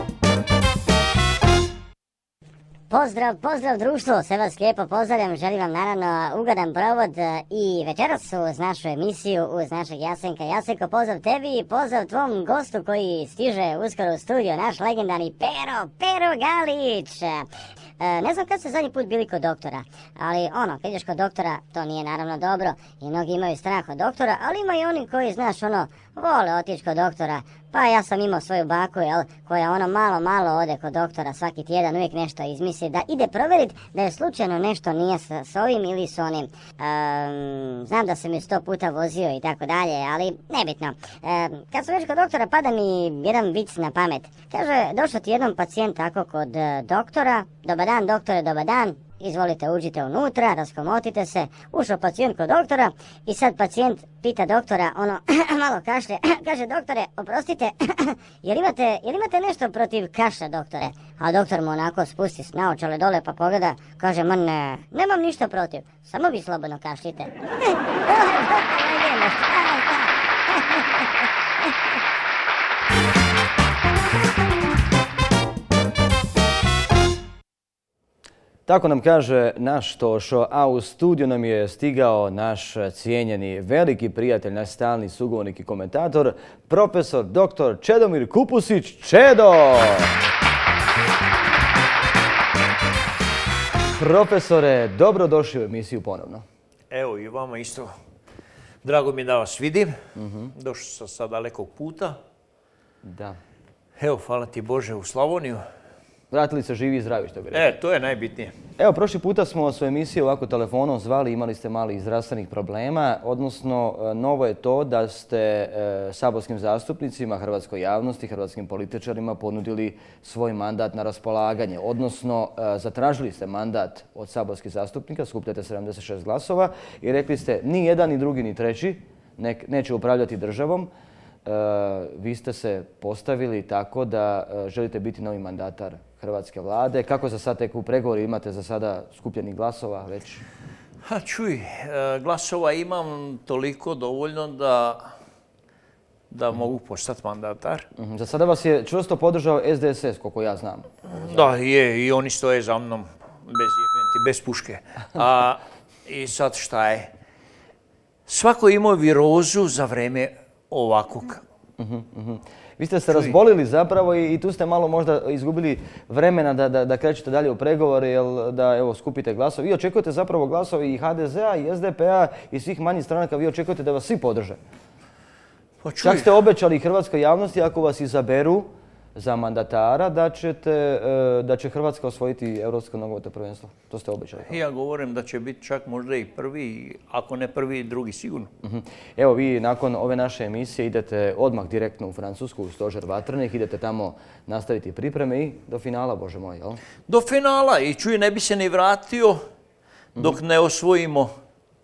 Pozdrav, pozdrav društvo, sve vas lijepo pozdravljam, želim vam naravno ugodan provod e, i večeras uz našu emisiju, uz našeg Jasenka. Jasenko, pozdrav tebi i pozdrav tvom gostu koji stiže uskoro u studio, naš legendarni Pero, Pero Galić. E, ne znam kad ste zadnji put bili kod doktora, ali ono, kad ideš kod doktora, to nije naravno dobro i mnogi imaju strah od doktora, ali ima i oni koji, znaš, ono, vole otići kod doktora, pa ja sam imao svoju baku, jel, koja ono malo, malo ode kod doktora svaki tjedan, uvijek nešto izmisli, da ide provjeriti da je slučajno nešto nije s, ovim ili s onim. znam da sam ju sto puta vozio i tako dalje, ali nebitno. kad sam već kod doktora, pada mi jedan vic na pamet. Kaže, došao ti jednom pacijent tako kod e, doktora, dobar dan doktore, dobar dan, izvolite uđite unutra, raskomotite se, ušao pacijent kod doktora i sad pacijent pita doktora, ono, malo kašlje, kaže doktore, oprostite, jel imate, jel imate nešto protiv kaša doktore? A doktor mu onako spusti naočale dole pa pogleda, kaže, ma ne, nemam ništa protiv, samo vi slobodno kašljite. Tako nam kaže naš Tošo, a u studiju nam je stigao naš cijenjeni veliki prijatelj, naš stalni sugovornik i komentator, profesor dr. Čedomir Kupusić. Čedo! Profesore, dobrodošli u emisiju ponovno. Evo i vama isto. Drago mi je da vas vidim. Došao sam sa dalekog puta. Da. Evo, hvala ti Bože u Slavoniju. Vratili se živi i zdravi, što bi rekao. E, to je najbitnije. Evo, prošli puta smo svoju emisiju ovako telefonom zvali, imali ste mali zdravstvenih problema, odnosno e, novo je to da ste e, saborskim zastupnicima, hrvatskoj javnosti, hrvatskim političarima ponudili svoj mandat na raspolaganje, odnosno e, zatražili ste mandat od saborskih zastupnika, skupljate 76 glasova i rekli ste ni jedan, ni drugi, ni treći neće upravljati državom, vi ste se postavili tako da želite biti novi mandatar hrvatske vlade. Kako za sad teku pregovori imate za sada skupljenih glasova već? Ha, čuj, e, glasova imam toliko dovoljno da da mogu postati mandatar. Mhm, za sada vas je čvrsto podržao SDSS, koliko ja znam. Da, je, i oni stoje za mnom bez jebenti, bez puške. A, I sad šta je? Svako imao virozu za vreme ovakvog. Mhm, mhm. Vi ste se razbolili zapravo i, tu ste malo možda izgubili vremena da, da, da krećete dalje u pregovore, jel, da evo, skupite glasove. Vi očekujete zapravo glasove i HDZ-a i SDP-a i svih manjih stranaka, vi očekujete da vas svi podrže. Pa Čak ste obećali hrvatskoj javnosti ako vas izaberu, za mandatara da, ćete, e, da će Hrvatska osvojiti Europsko nogometno prvenstvo. To ste obećali. Ja govorim da će biti čak možda i prvi, ako ne prvi, drugi sigurno. Mhm. Evo vi nakon ove naše emisije idete odmah direktno u Francusku, u stožer Vatrenih, idete tamo nastaviti pripreme i do finala, Bože moj, jel? Do finala i čuj, ne bi se ni vratio dok ne osvojimo